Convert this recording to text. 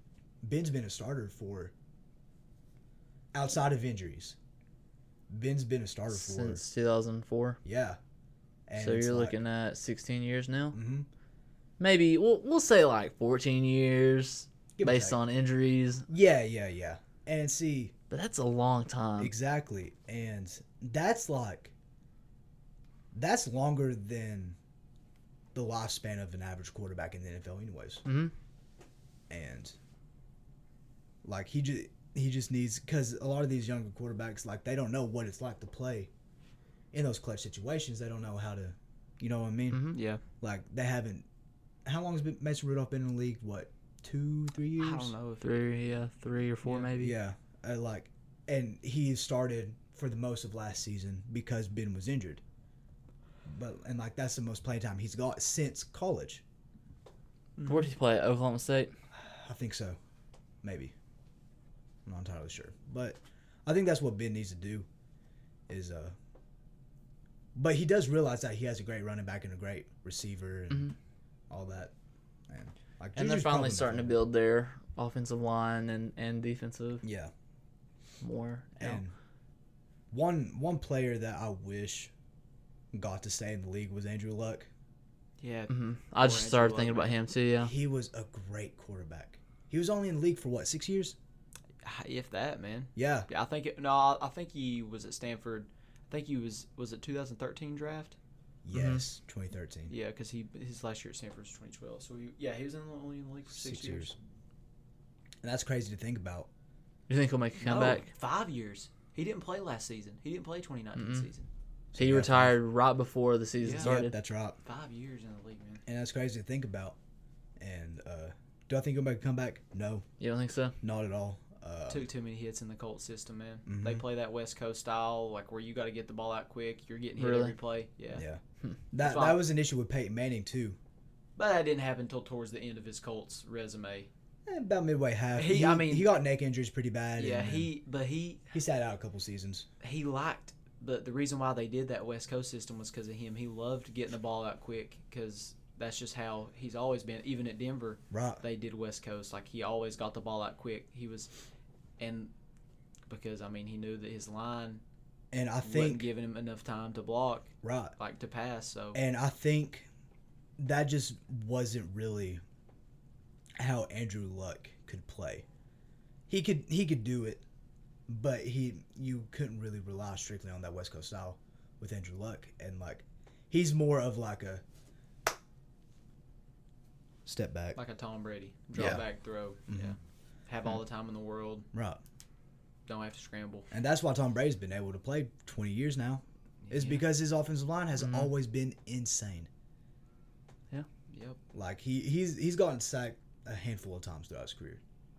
Ben's been a starter for outside of injuries. Ben's been a starter for Since 2004. yeah. And so it's you're like- looking at 16 years now. Mhm. Maybe we'll we'll say like 14 years Give or based take. on injuries, yeah, yeah, yeah, and see. but that's a long Um, time. Exactly. And that's like that's longer than the lifespan of an average quarterback in the NFL anyways. Mhm. And like he just he just needs cuz a lot of these younger quarterbacks like they don't know what it's like to play in those clutch situations. They don't know how to you know what I mean? Mhm. Yeah, Like they haven't how long has been- Mason Rudolph been in the league? What? 2 3 years? I don't know if Three, yeah, three or four Yeah. maybe. Yeah, I like, and he started for the most of last season because Ben was injured. But and like that's the most playing time he's got since college. Where did he play? At Oklahoma State. I think so, maybe. I'm not entirely sure, but I think that's what Ben needs to do. Is uh. But he does realize that he has a great running back and a great receiver and all that, and like Mm-hmm. And they're Juju's finally probably- starting to build their offensive line and, and defensive. Yeah, more. now. And one one player that I wish got to stay in the league was Andrew Luck. Yeah. Mhm. I just Andrew started Luck, thinking about man. him too. Yeah, He was a great quarterback. He was only in the league for what six years? If that, man. Yeah, Yeah, I think it, no, I- I think he was at Stanford. I think he was was it 2013 draft. yes, 2013. Mm-hmm. Yeah, because he his last year at Stanford was 2012. So he, yeah, he was in, only in the league for six, years. And that's crazy to think about. you think he'll make a No, comeback? five years. He didn't play last season. He didn't play 2019 Mm-mm. season. He Yeah. retired right before the season Yeah. Yep, started. that's right. Five years in the league, man. And that's crazy to think about. And uh, do I think he'll make a comeback? No, You don't think so? not at all. Uh, Took too many hits in the Colts system, man. They Mhm. play that West Coast style, like where you got to get the ball out quick. You're getting hit Really? every play. Yeah. yeah, Hmm. that why- that was an issue with Peyton Manning too. But that didn't happen until towards the end of his Colts resume. Eh, About midway half, He- he, I mean- he got neck injuries pretty bad. yeah, and- he but he he sat out a couple seasons. he liked but the reason why they did that west coast system was because of him he loved getting the ball out quick because that's just how he's always been even at denver Right. they did west coast like he always got the ball out quick he was and because i mean he knew that his line And I wasn't think giving him enough time to block right. like to pass so And I think that just wasn't really how Andrew Luck could play. He could he could do it, but he you couldn't really rely strictly on that West Coast style with Andrew Luck and like he's more of like a step back. like a tom brady drop Yeah. back throw Mhm. yeah have all the time in the world Right. don't have to scramble And that's why Tom Brady's been able to play 20 years now. Yeah. Is Mm-hmm. because his offensive line has Mhm. always been insane. yep Like he he's he's gotten sacked a handful of times throughout his career.